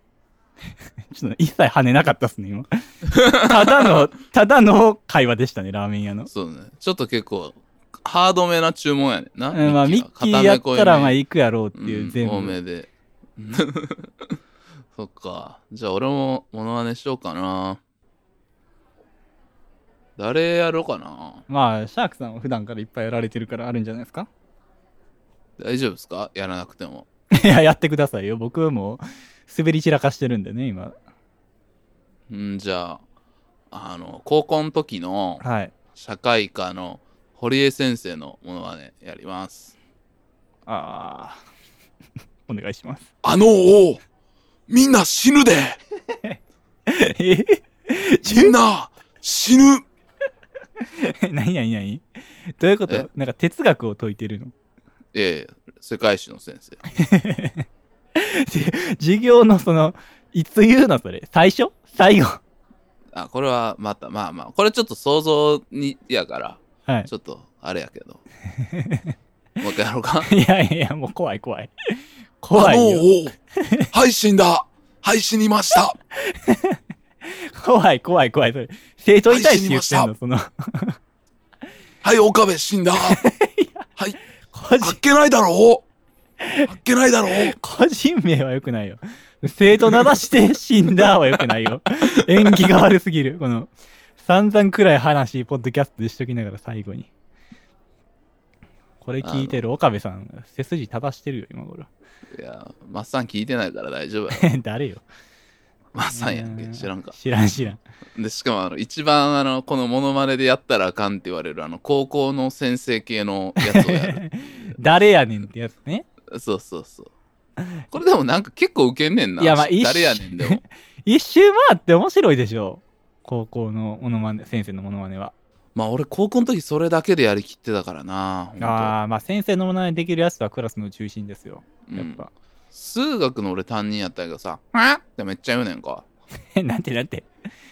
ちょっと一切跳ねなかったっすね、今。 ただの、ただの会話でしたね、ラーメン屋の。そうね。ちょっと結構、ハードめな注文やねんな。うん、まあ、ミッキーやったら、まあ、行くやろうっていう、全多部。めで。 そっか。じゃあ、俺もモノマネしようかな。誰やろうかな。まあ、シャークさんは普段からいっぱいやられてるからあるんじゃないですか大丈夫ですかやらなくても。 いや、やってくださいよ。僕も滑り散らかしてるんでね、今。うん、じゃあ、あの、高校の時のはい。社会科の堀江先生のモノマネやります。ああ。 お願いします。あの王、みんな死ぬでえ みんな死ぬ何何何どういうこえとなんか哲学を解いてるの ええ、世界史の先生。授業のその、いつ言うのそれ最初最後あ、これはまた、まあまあ、これちょっと想像に、やから、はいち。ょっと、あれやけ ど。もう一回やろうか。いやいや、もう怖い怖い。怖いよ。王、配信だ配信にいました怖い怖い怖い。それ生徒に対して言ってんのその、はい、岡部死んだはい、個人けないだろうあっけないだろう個人名は良くないよ。生徒ならして死んだは良くな いよ。演技が悪すぎる。この、散々くらい話、ポッドキャストでしときながら最後に。これ聞いてる岡部さん、背筋正してるよ、今頃。 いや、マッサン聞いてないから大丈夫 や。誰よ。マッサンやんけ、知らんか。知らん知らん。で、しかも、あの、一番、あの、このモノマネでやったらあかんって言われる、あの、高校の先生系のやつをや る。誰やねんってやつ ね。そうそうそう。これでもなんか結構ウケんねんな。いやまあ一誰やねんでも。 一周回って面白いでしょ。高校のモノマネ、先生のモノマネは。まあ俺高校の時それだけでやりきってたからな。ああ、まあ先生のモノマネできるやつはクラスの中心ですよ。本や当っうんぱ。数学の俺担任やったんやけどさ、はってめっちゃ言うねんか。 なんてなんて。